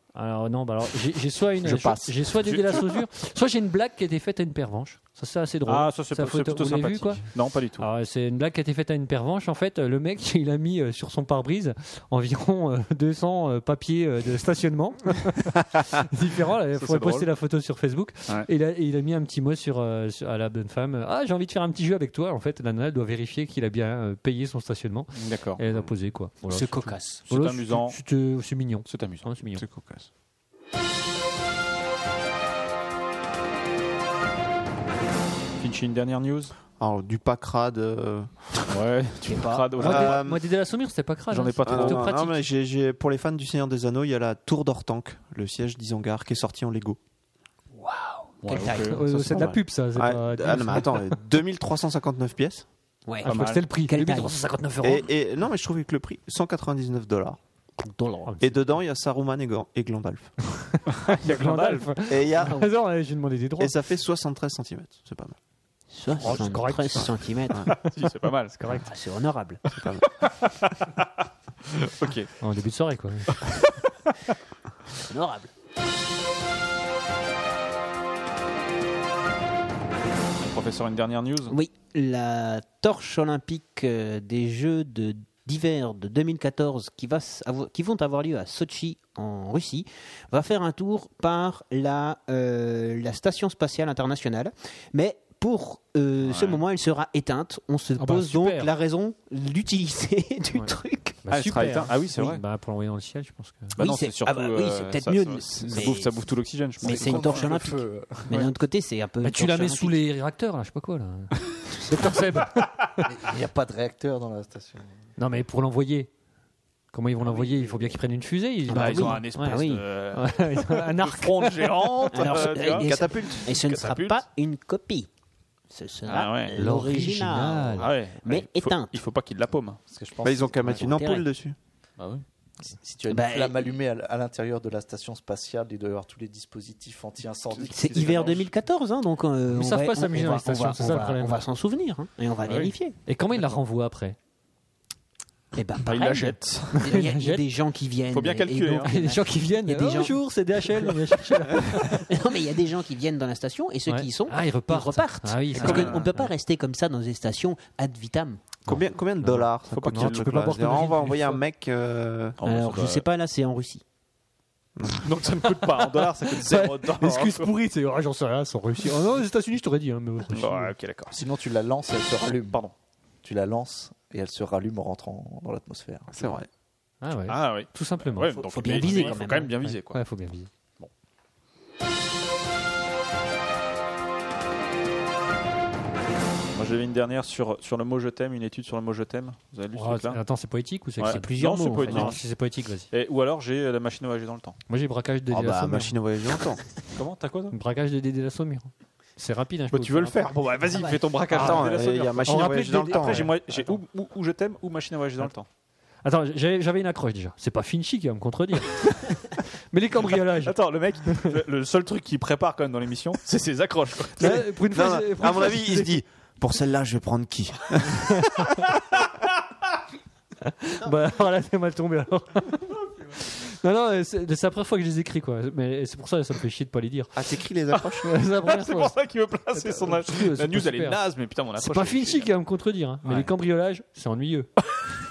Alors non, bah alors j'ai j'ai soit une, Je soit- passe. j'ai soit Dédé la Saumure, soit j'ai une blague qui a été faite à une pervenche. Ça c'est assez drôle. Ah, ça c'est Ça, pas- faut- c'est plutôt vous l'avez vu, Ah, sympathique. Non, pas du tout. Alors, c'est une blague qui a été faite à une pervenche. En fait, euh, le mec, il a mis euh, sur son pare-brise environ euh, 200 euh, papiers euh, de stationnement différents. Il c'est faudrait drôle. poster la photo sur Facebook. Ouais. Et, il a, et il a mis un petit mot sur, euh, sur- à la bonne femme. euh, Ah, j'ai envie de faire un petit jeu avec toi. En fait, la nana elle doit vérifier qu'il a bien euh, payé son stationnement. D'accord. Et elle a posé quoi. Voilà, C'est cocasse. C'est Voilà, amusant. c'était- C'est mignon. C'est amusant. Hein, c'est mignon. Finchi, une dernière news Alors, du pas crade. euh, Ouais, tu pas. crades Moi, aujourd'hui. Euh, Dédé- Ah, moi, Dédé la Saumure, c'était pas crade. J'en ai hein. pas Ah, trop. non, plutôt non, pratique. mais j'ai- j'ai- pour les fans du Seigneur des Anneaux, il y a la tour d'Ortanque, le siège d'Isengard, qui est sorti en Lego. Ouais, Quelle taille ok. Euh, ça, c'est c'est de la normal. pub, ça. c'est Ah, pas- ah, non, mais attends, 2359 pièces. Ah, Ouais. je crois que mal. c'était le prix. Quelle taille 2359 euros. Et, et- non, mais je trouvais que le prix, 199 dollars. Ah, Et dedans, il y a Saruman et, Gan- et Glandalf. Il y a Gandalf. Et, il y a- Ah non, ouais, j'ai demandé des droits. et ça fait 73 cm. C'est pas mal. 73 cm. Si, c'est pas mal, c'est correct. C'est honorable. c'est pas mal. Ok. En début Ah, de soirée, quoi. C'est honorable. Professeur, une dernière news Oui, la torche olympique euh, des Jeux de- d'hiver de 2014 qui, va s- avo- qui vont avoir lieu à Sochi en Russie va faire un tour par la, euh, la station spatiale internationale. Mais pour euh, ce moment, elle sera éteinte. On se bah, pose donc super. la raison, l'utilité du Ouais. truc. Bah, elle sera éteinte. Ah oui, c'est Oui, vrai. bah, pour l'envoyer dans le ciel, je pense que. Bah Oui, non, c'est- c'est surtout. ah bah oui, c'est euh, peut-être ça- mieux ça- de- Ça, mais- bouffe, ça bouffe tout l'oxygène, je pense. Mais c'est une torche Le olympique. feu, euh, Mais d'un autre côté, c'est un peu. Bah, une tu la torche mets sous olympique. les réacteurs, là, je sais pas quoi, là. Docteur Seb. Il n'y a pas de réacteur dans la station. Non, mais pour l'envoyer. Comment ils vont l'envoyer Il faut bien qu'ils prennent une fusée. Ils, Bah, ils ont oui. un espèce Ah oui. de. Ouais, ils ont un de arc. fronde géante. Alors, euh, euh, tu vois. et- Catapulte. Et ce ne sera Catapulte. pas une copie. Ce sera Ah ouais. l'original. Ah ouais. Mais il faut- éteinte. Il faut pas qu'il la paume. hein. Parce que je pense Bah, ils ont qu'à que mettre une intérêt. ampoule dessus. si tu as une Bah, flamme et- allumée à l- à l'intérieur de la station spatiale, il doit y avoir tous les dispositifs anti-incendie. qui C'est se hiver mélangent. 2014, hein, donc euh, Ils on savent va- pas on- s'amuser on dans va- les stations, on va- c'est ça, on le va- problème. On va s'en souvenir hein, et on va Ah oui. vérifier. Et comment il la renvoie après Eh ben, Bah, il pareil. la jette. Il y a- il y a Jette. des gens qui viennent. Faut bien et calculer, donc- hein. Il y a des gens qui viennent. Ah, Il y a des Oh, gens- Bonjour, c'est DHL. on vient chercher la- Non, mais il y a des gens qui viennent dans la station et ceux Ouais. qui y sont, Ah, ils repartent. ils repartent. Ah oui, c'est Parce vrai. qu'on ne peut pas rester comme ça dans des stations ad vitam. Combien, combien de dollars ça pas coûte qu'il y ait ce de truc-là l'autre C'est-à-dire, là. On va envoyer un mec. euh, Oh, bah, Alors, je sais pas, là, c'est en Russie. Donc ça ne coûte pas. En dollars, ça coûte zéro dollar. Excuse pourrie, c'est Ah, j'en sais rien, c'est en Russie. Oh non, aux États-Unis, je t'aurais dit. hein, mais aux États-Unis. Ouais, Ah, ok, d'accord. Sinon, tu la lances et elle se rallume. Pardon. Tu la lances et elle se rallume en rentrant dans l'atmosphère. C'est vrai. Ah ouais. Ah oui. Tout simplement. Ouais, Faut- donc, faut bien mais- viser, ouais, quand faut même. hein. quand même bien viser quoi. Ouais, faut bien viser. Moi j'avais une dernière sur, sur le mot je t'aime, une étude sur le mot je t'aime. Vous avez lu Oh, ce truc-là attends, c'est poétique ou c'est que Ouais. c'est Non, c'est en fait poétique. Non, si c'est poétique, vas-y. Et- Ou alors j'ai euh, la machine à voyager dans le temps. Moi, j'ai braquage de Ah Dédé la bah, Saumure. machine à voyager dans le temps. Comment T'as quoi toi Braquage de Dédé la Saumure. C'est rapide. hein, je Bah, peux Tu vous veux le faire Bon bah Ah, vas-y, fais ton braquage. Attends, Dès la euh, seconde. il y a machine On à rappelle voyager dans dès- le temps. Après, j'ai ouais. moi- j'ai ou, ou- ou je t'aime ou machine à voyager dans le temps. Attends, j'avais j'avais une accroche déjà. C'est pas Finchy qui va me contredire. Mais les cambriolages. Attends, le mec, le- le seul truc qu'il prépare quand même dans l'émission, c'est ses accroches. quoi. Là, pour une Non, fois, non, j'ai- pour à une mon fois, avis, il se dit pour celle-là, je vais prendre qui Bah alors là, c'est mal tombé alors. non, non, euh, c'est c'est la première fois que je les écris quoi. Mais c'est pour ça que ça me fait chier de pas les dire. Ah, t'écris les accroches c'est la première C'est pour fois. ça qu'il veut placer son Attends, âge. je trouve, La c'est news pas elle est super. naze, mais putain, mon accroche. C'est pas elle est Finchy qui va me contredire. hein. Mais Ouais. les cambriolages, c'est ennuyeux.